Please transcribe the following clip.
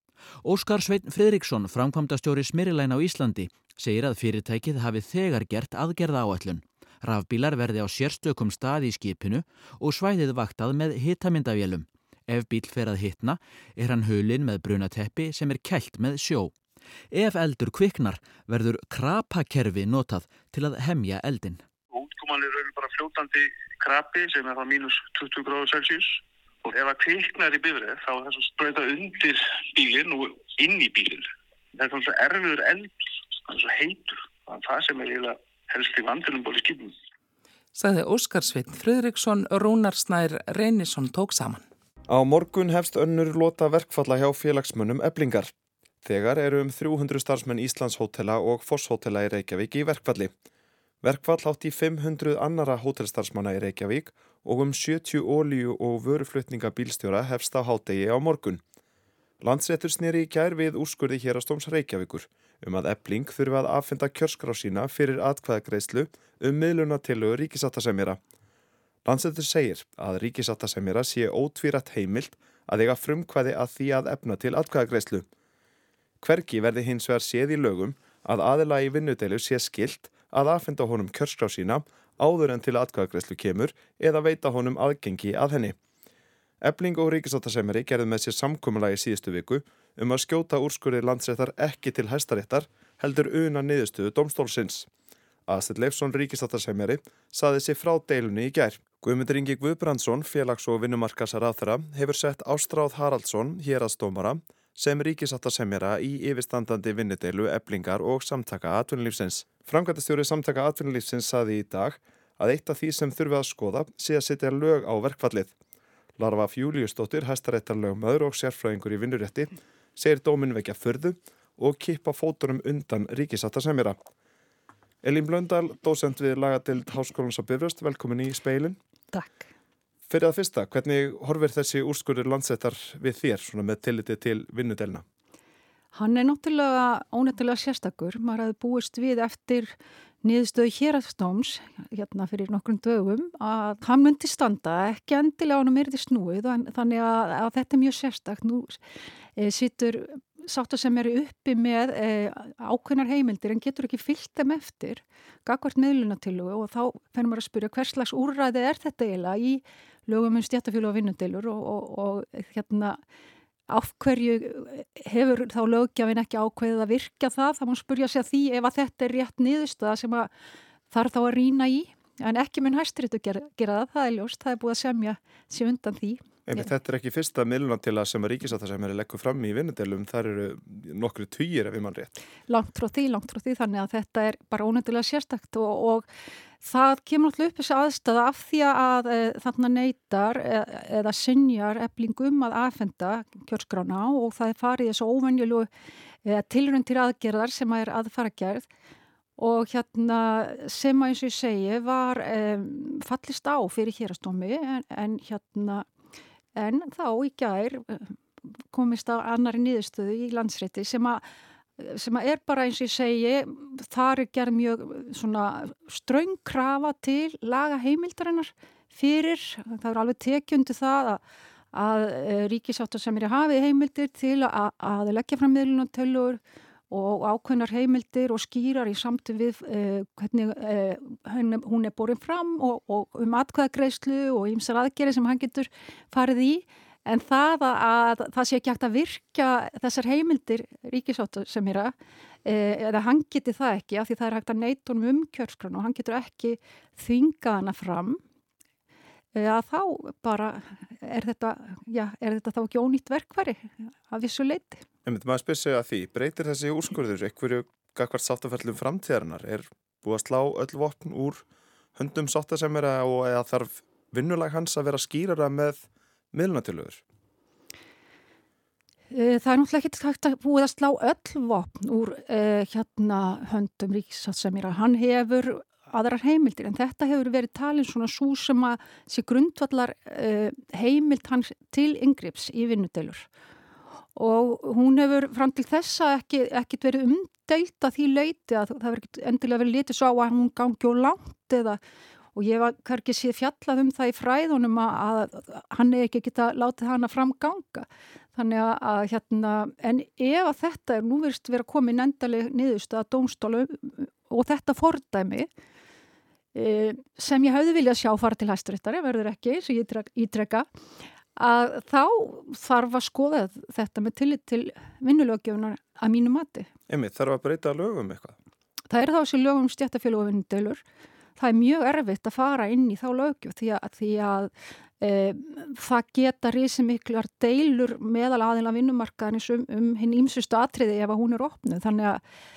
Óskar Svein Fridriksson, framkvamdastjóri Smirilæn á Íslandi, segir að fyrirtækið hafi þegar gert aðgerða áætlun. Rafbílar verði á sérstökum stað í skipinu og svæðið vaktað með hitamyndavélum. Ef bíl fer að hitna er hann hulin með brunateppi sem er kælt með sjó. Ef eldur kviknar verður krapakerfi notað til að hemja eldin. Útkoman er bara fljótandi krapi sem er það mínus 20 gráður Celsius og ef það kviknar í bifrið þá er það spröyta undir bílinn og inn í bílinn. Það er svona erfiður eld, það er svona heitur. Það er það sem er helst í vandunum bólið skipnum sagði Óskar Sveit Fridriksson, Rúnar Snær Reynisson tók saman. Á morgun hefst önnur lota verkfalla hjá félagsmönnum eblingar. Þegar eru um 300 starfsmenn Íslands hótela og Fosshótela í Reykjavík í verkfalli. Verkfall átt í 500 annara hótelstarfsmanna í Reykjavík og um 70 ólíu og vöruflutningabílstjóra hefst á hátegi á morgun. Landsréttur snýri í kær við úrskurði hérastóms Reykjavíkur um að ebling þurfi að aðfenda kjörskrá sína fyrir atkvæðagreislu um miðlunatillögu ríkisáttasemjara. Landsendur segir að ríkisáttasemjara sé ótvírat heimilt að eiga frumkvæði að því að efna til atkvæðagreislu. Hverki verði hins vegar séð í lögum að aðila í vinnudeilu sé skilt að aðfenda honum kjörskrá sína áður en til atkvæðagreislu kemur eða veita honum aðgengi að henni. Ebling og ríkisáttasemjari gerði með sér samkommulagi síðustu viku um að skjóta úrskurði landsréttar ekki til hæstaréttar heldur una niðurstöðu domstólsins. Aðsett Leifsson ríkistattarsemjari saði sér frá deilunni í gær. Guðmundur Ingi Guðbrandsson, félags- og vinnumarkasar aðþara, hefur sett Ástráð Haraldsson, héraðstómara, sem ríkisattarsemjara í yfirstandandi vinnudeilu, eblingar og samtaka atvinnulífsins. Framkvæmtastjóri samtaka atvinnulífsins saði í dag að eitt af því sem þurfi að skoða sé að setja lög á verkfallið. Larva Fjúliusdóttir, hæstaréttarlögumöður og sérfræðingur í vinnurétti, segir dómin vekja förðu og kippa fóturum undan ríkisattarsemjara. Elín Blöndal, dósend við lagadild Háskólans á Bifröst, velkomin í speilin. Takk. Fyrir að fyrsta, hvernig horfir þessi úrskurður landsettar við þér svona með tilliti til vinnudelna? Hann er náttúrulega ónættilega sérstakur. Maður hafði búist við eftir niðurstöðu hérastóms hérna fyrir nokkrum dögum að hann myndi standa, ekki endilega hann er því snúið þannig að, að þetta er mjög sérstakt. Nú sittur sáttu sem eru uppi með e, ákveðnar heimildir en getur ekki fyllt þeim eftir gagvart meðlunatillu og þá fennum við að spyrja hvers slags úrræði er þetta eiginlega í lögum um stjættafjölu og vinnundilur og, og, og hérna af hverju hefur þá lögjafin ekki ákveðið að virka það? Þá má spurja sig að því ef að þetta er rétt niðurstöða sem að þarf þá að rína í. En ekki mun að gera, gera það, það er ljóst, það er búið að semja sér undan því Emi, þetta er ekki fyrsta miðlunatila sem að ríkisáttasemjari leggur fram í vinnudelum, þar eru nokkru týjir ef við mann rétt. Langt frá því, langt frá því, þannig að þetta er bara ónöndilega sérstakt og, og það kemur alltaf upp þessi aðstæða af því að e, þarna neytar e, eða synjar eflingum að aðfenda kjörskrána og það er farið þessu óvenjulu e, tilrönd til aðgerðar sem að er aðfara gerð og hérna sem að eins og ég segi var fallist á fyrir hérastómi en, en hérna en þá í gær eh, komist á annari nýðustöðu í landsrétti sem að sem að er bara eins og ég segi þar er gerð mjög ströngkrafa til laga heimildarinnar fyrir, það er alveg tekjundu það að, að eh, ríkisáttar sem er í hafið heimildir til að, að leggja fram miðlunatölur og ákveðnar heimildir og skýrar í samtum við eh, hvernig eh, hún er borin fram og, og um atkvæðagreyslu og ýmsar aðgerið sem hann getur farið í. En það að, að það sé ekki hægt að virka þessar heimildir ríkisáttu sem er að eh, eða hann geti það ekki af því það er hægt að neitunum um kjörskran og hann getur ekki þvinga hana fram að þá bara er þetta, já, er þetta þá ekki ónýtt verkværi af þessu leiti En maður spyr sig að því, breytir þessi úrskurður einhverju gagvart sáttaferðlum framtíðarinnar? Er búið að slá öll vopn úr höndum sáttasemjara og eða þarf vinnulag hans að vera skýrara með miðlunatilögur? Eh, það er náttúrulega ekki hægt að búið að slá öll vopn úr uh, hérna höndum ríkisátsemjara. Hann hefur aðrar heimildir en þetta hefur verið talin svona svo sem að sé grundvallar uh, heimild hans til yngrips í vinnudelur og hún hefur fram til þessa ekki, ekkit verið umdeilt að því leiti að það verið endilega verið litið svo á að hún gangi og langt eða og ég var kannski séð fjallað um það í fræðunum að, að hann er ekki geta látið hana framganga þannig að, að hérna en ef að þetta er nú verist verið að koma í nendaleg niðurstu að dómstólu og þetta fordæmi e, sem ég hafði viljað sjá fara til hæsturéttari verður ekki, sem ég ítreka að þá þarf að skoða þetta með tillit til vinnulögjöfunar að mínu mati. Emið, þarf að breyta lögum eitthvað? Það er þá þessi lögum stjættafélag og vinnudelur. Það er mjög erfitt að fara inn í þá lögjöf því að, því að e, það geta risi miklar deilur meðal aðila vinnumarkaðanis um, um hinn ímsustu atriði ef að hún er opnuð. Þannig að